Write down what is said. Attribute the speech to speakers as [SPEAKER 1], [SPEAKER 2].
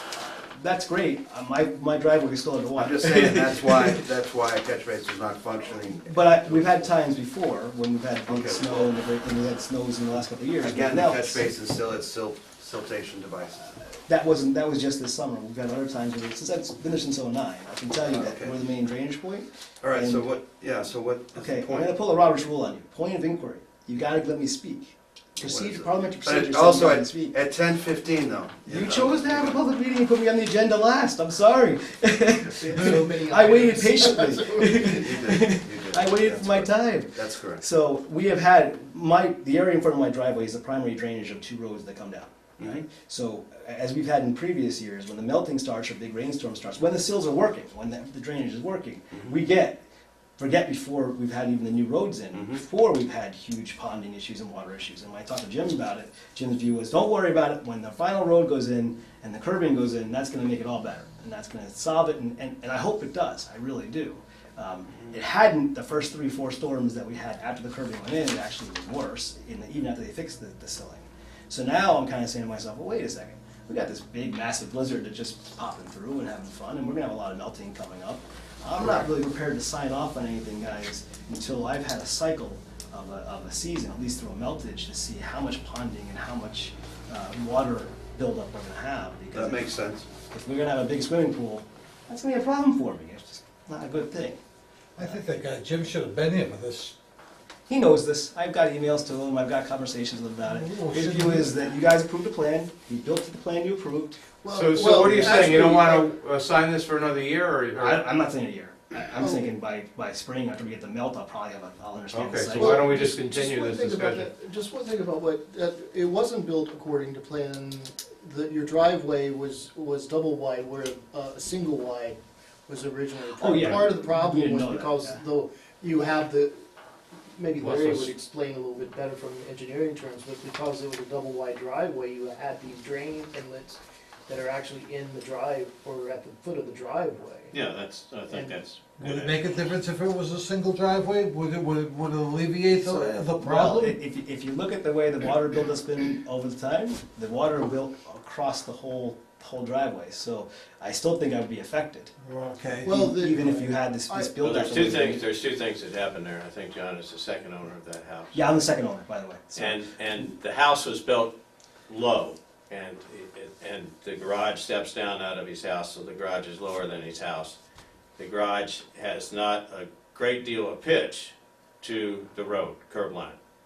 [SPEAKER 1] that's great, Uh, my, my driveway is still underwater.
[SPEAKER 2] I'm just saying, that's why, that's why a catch basin is not functioning.
[SPEAKER 1] But I, we've had times before when we've had big
[SPEAKER 2] Okay.
[SPEAKER 1] snow and the great, and we had snows in the last couple of years. but
[SPEAKER 2] Again, the
[SPEAKER 1] now
[SPEAKER 2] catch
[SPEAKER 1] it's-
[SPEAKER 2] basin still has silt, siltation devices.
[SPEAKER 1] That wasn't, that was just this summer, we've had other times, where- since that's been there since oh-nine, I can tell you that,
[SPEAKER 2] Oh, Okay.
[SPEAKER 1] we're the main drainage point.
[SPEAKER 2] All right, so
[SPEAKER 1] And-
[SPEAKER 2] what, yeah, so what is
[SPEAKER 1] Okay,
[SPEAKER 2] the
[SPEAKER 1] I'm gonna
[SPEAKER 2] point?
[SPEAKER 1] pull a Roberts rule on you, point of inquiry, you gotta let me speak.
[SPEAKER 2] is
[SPEAKER 1] Procedure,
[SPEAKER 2] it?
[SPEAKER 1] parliamentary
[SPEAKER 2] But
[SPEAKER 1] procedure
[SPEAKER 2] it-
[SPEAKER 1] says you
[SPEAKER 2] also,
[SPEAKER 1] gotta
[SPEAKER 2] at
[SPEAKER 1] speak.
[SPEAKER 2] at ten fifteen though.
[SPEAKER 1] You
[SPEAKER 2] know.
[SPEAKER 1] chose to have a public meeting and put me on the agenda last, I'm sorry.
[SPEAKER 3] So many
[SPEAKER 1] I waited
[SPEAKER 3] items.
[SPEAKER 1] patiently,
[SPEAKER 2] You did, you did.
[SPEAKER 1] I waited
[SPEAKER 2] That's
[SPEAKER 1] for my
[SPEAKER 2] correct.
[SPEAKER 1] time.
[SPEAKER 2] That's correct.
[SPEAKER 1] So we have had, my, the area in front of my driveway is the primary drainage of two roads that come down, right? So, as we've had in previous years, when the melting starts or big rainstorm starts, when the sills are working, when the the drainage is working, we get, forget before we've had even the new roads in,
[SPEAKER 2] Mhm.
[SPEAKER 1] before we've had huge ponding issues and water issues. And when I talked to Jim about it, Jim's view was, don't worry about it, when the final road goes in and the curbing goes in, that's gonna make it all better. And that's gonna solve it, and, and, and I hope it does, I really do. Um, It hadn't, the first three, four storms that we had after the curbing went in, it actually was worse, in the- even after they fixed the, the silling. So now I'm kind of saying to myself, well, wait a second. We got this big, massive blizzard that's just popping through and having fun, and we're gonna have a lot of melting coming up. I'm not really prepared to sign off on anything, guys, until I've had a cycle of a, of a season, at least through a meltage, to see how much ponding and how much uh, water buildup we're gonna have. Because
[SPEAKER 2] That makes sense.
[SPEAKER 1] if we're gonna have a big swimming pool, that's gonna be a problem for me. It's just not a good thing.
[SPEAKER 4] I think that guy Jim should have been here for this.
[SPEAKER 1] He knows this. I've got emails to him. I've got conversations with him about
[SPEAKER 2] Oh,
[SPEAKER 1] it. His view is that you guys approved a plan. He built to the plan you approved.
[SPEAKER 3] Well-
[SPEAKER 5] So, so
[SPEAKER 3] well,
[SPEAKER 5] what are you saying, you don't
[SPEAKER 3] actually,
[SPEAKER 5] wanna uh, sign this for another year, or? or-
[SPEAKER 1] I, I'm not saying a year. I- I'm
[SPEAKER 3] Oh.
[SPEAKER 1] thinking by, by spring, after we get the melt, I'll probably have a, I'll understand the
[SPEAKER 5] Okay, so
[SPEAKER 1] cycle.
[SPEAKER 5] why don't we
[SPEAKER 3] Well,
[SPEAKER 5] just
[SPEAKER 3] Just
[SPEAKER 5] continue
[SPEAKER 3] one
[SPEAKER 5] this
[SPEAKER 3] thing about
[SPEAKER 5] discussion?
[SPEAKER 3] that- Just one thing about what, that, it wasn't built according to plan, that your driveway was, was double wide where uh, a single wide was originally.
[SPEAKER 1] Oh, yeah.
[SPEAKER 3] Part of the
[SPEAKER 1] We
[SPEAKER 3] problem
[SPEAKER 1] didn't
[SPEAKER 3] was
[SPEAKER 1] know that,
[SPEAKER 3] because
[SPEAKER 1] yeah.
[SPEAKER 3] though you have the, maybe
[SPEAKER 5] Well,
[SPEAKER 3] Larry
[SPEAKER 5] so-
[SPEAKER 3] would explain a little bit better from engineering terms, but because it was a double wide driveway, you had these drain inlets that are actually in the drive or at the foot of the driveway.
[SPEAKER 6] Yeah, that's, I think that's.
[SPEAKER 4] Would it make a difference if it was a single driveway? Would it, would it, would it alleviate the, the
[SPEAKER 1] Well, i-
[SPEAKER 4] problem?
[SPEAKER 1] if, you- if you look at the way the water buildup's been over the time, the water built across the whole, whole driveway, so I still think I would be affected. e-,
[SPEAKER 4] Okay.
[SPEAKER 3] Well, the-
[SPEAKER 1] Even if you had this, this
[SPEAKER 3] I-
[SPEAKER 6] Well,
[SPEAKER 1] buildup.
[SPEAKER 6] there's two things, there's two things that happened there, I think John is the second owner of that house.
[SPEAKER 1] Yeah, I'm the second owner, by the way. so-
[SPEAKER 6] And, and the house was built low, and, it- it- and the garage steps down out of his house, so the garage is lower than his house. The garage has not a great deal of pitch to the road, curb line.